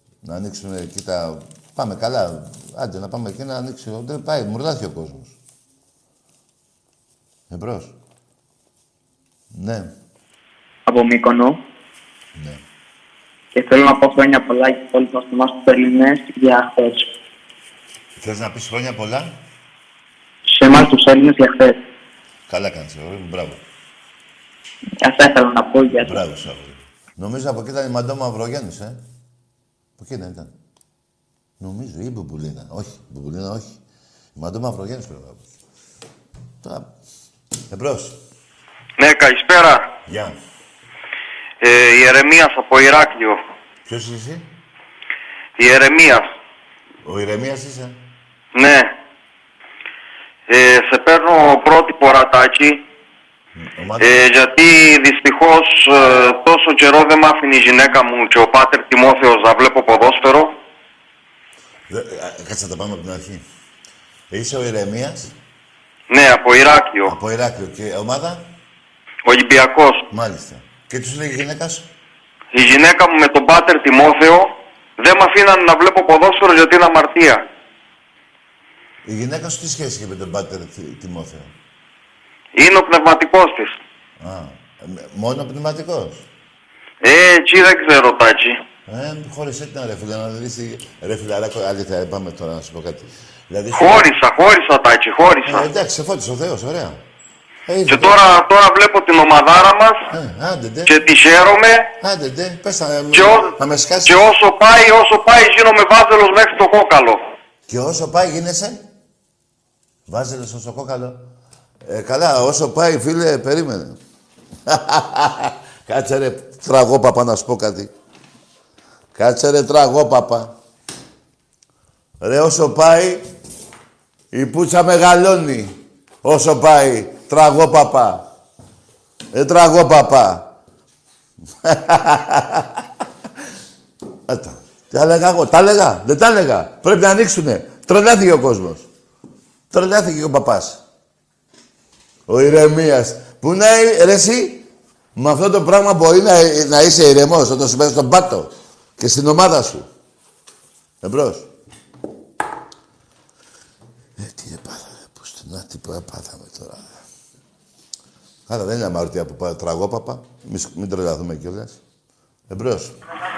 Να ανοίξουν, κοίτα, πάμε καλά. Άντε να πάμε εκεί να ανοίξει. Δεν πάει, μουρλάθει ο κόσμος. Εμπρός. Ναι. από Μύκονο. Ναι. Και θέλω να πω χρόνια πολλά και όλους μας εμάς τους Έλληνες για χθες. Θες να πεις χρόνια πολλά; Σε εμάς τους Έλληνες για χθες. Καλά κάνεις, αγόρι μου. Μπράβο. Αυτά ήθελα να πω για Μπράβο, σου, αγόρι. Νομίζω από εκεί ήταν η Μαντώ Μαυρογέννης, ε. Από εκεί δεν ήταν. Νομίζω, ή η Μπουμπουλίνα. Όχι, η Μπουμπουλίνα όχι. Η Μαντώ Μαυρογέννης πρέπει να πω. Τώρα, εμπρός. Ναι, καλησπέρα. Γεια. Ε, Ιερεμίας από Ηράκλειο. Ποιος είσαι; Εσύ. Ιερεμίας. Ο Ηρεμίας είσαι; Ναι. Ε, σε παίρνω πρώτη πορατάκι. Ομάδα. Ε, γιατί δυστυχώς ε, τόσο καιρό δεν μ' άφηνε η γυναίκα μου και ο πάτερ Τιμόθεος να βλέπω ποδόσφαιρο. Δε- α, Κάτσε να τα πάμε από την αρχή. Είσαι ο Ηρεμίας Ναι, από Ηράκλειο. από Ηράκλειο και ομάδα; Ολυμπιακός. Μάλιστα. Και τους λέει η γυναίκας; Σου. Η γυναίκα μου με τον πάτερ Τιμόθεο δεν μ' αφήναν να βλέπω ποδόσφαιρο γιατί είναι αμαρτία. Η γυναίκα σου τι σχέση έχει με τον Πάτερ Τη- Τιμόθεο; Είναι ο πνευματικός της. Α, ε, με- μόνο πνευματικός; Ε, εκεί δεν ξέρω, Τάκη. Ε, χώρισε την ρε φίλε, να δεις τι... Ρε φιλαράκο, αλήθεια, ε, πάμε τώρα να σου πω κάτι. Δηλαδή, σου- Χώρισα, χώρισα, Τάκη, χώρισα. Ε, εντάξει, σε φώτισε ο Θεός, ωραία. Ε, ήρθε Και τώρα. τώρα, τώρα βλέπω την ομαδάρα μας Ε, άντε, ντε. και τη χαίρομαι Άντε, ντε. Πες να, και, ό, να με σκάσεις. και όσο πάει, όσο πάει γίνομαι βάζελος μέχρι το κόκαλο. Και όσο πάει γίνεσαι; Βάζελος όσο κόκαλο. Ε, καλά, όσο πάει, φίλε, περίμενε. Κάτσε ρε, τραγόπαπα, να σου πω κάτι. Κάτσε ρε, τραγόπαπα. Ρε, όσο πάει, η πουτσα μεγαλώνει. Όσο πάει, τραγόπαπα. Ε, τραγόπαπα. Άτα. Τι τα έλεγα εγώ, τα έλεγα, δεν τα έλεγα. Πρέπει να ανοίξουνε. Τρελάθηκε ο κόσμος. Τρελάθηκε ο παπάς. Ο ηρεμίας. Πού να είναι, ρε εσύ, με αυτό το πράγμα μπορεί να, να είσαι ηρεμός όταν σου παίρνει στον πάτο και στην ομάδα σου. Εμπρός. Ε, τι έπαθα, ρε, πώς την να, τι πάθαμε τώρα. Άρα δεν είναι αμαρτία που πάει τραγόπαπα. Μην, σ- μην τρελαθούμε κιόλας. Εμπρός.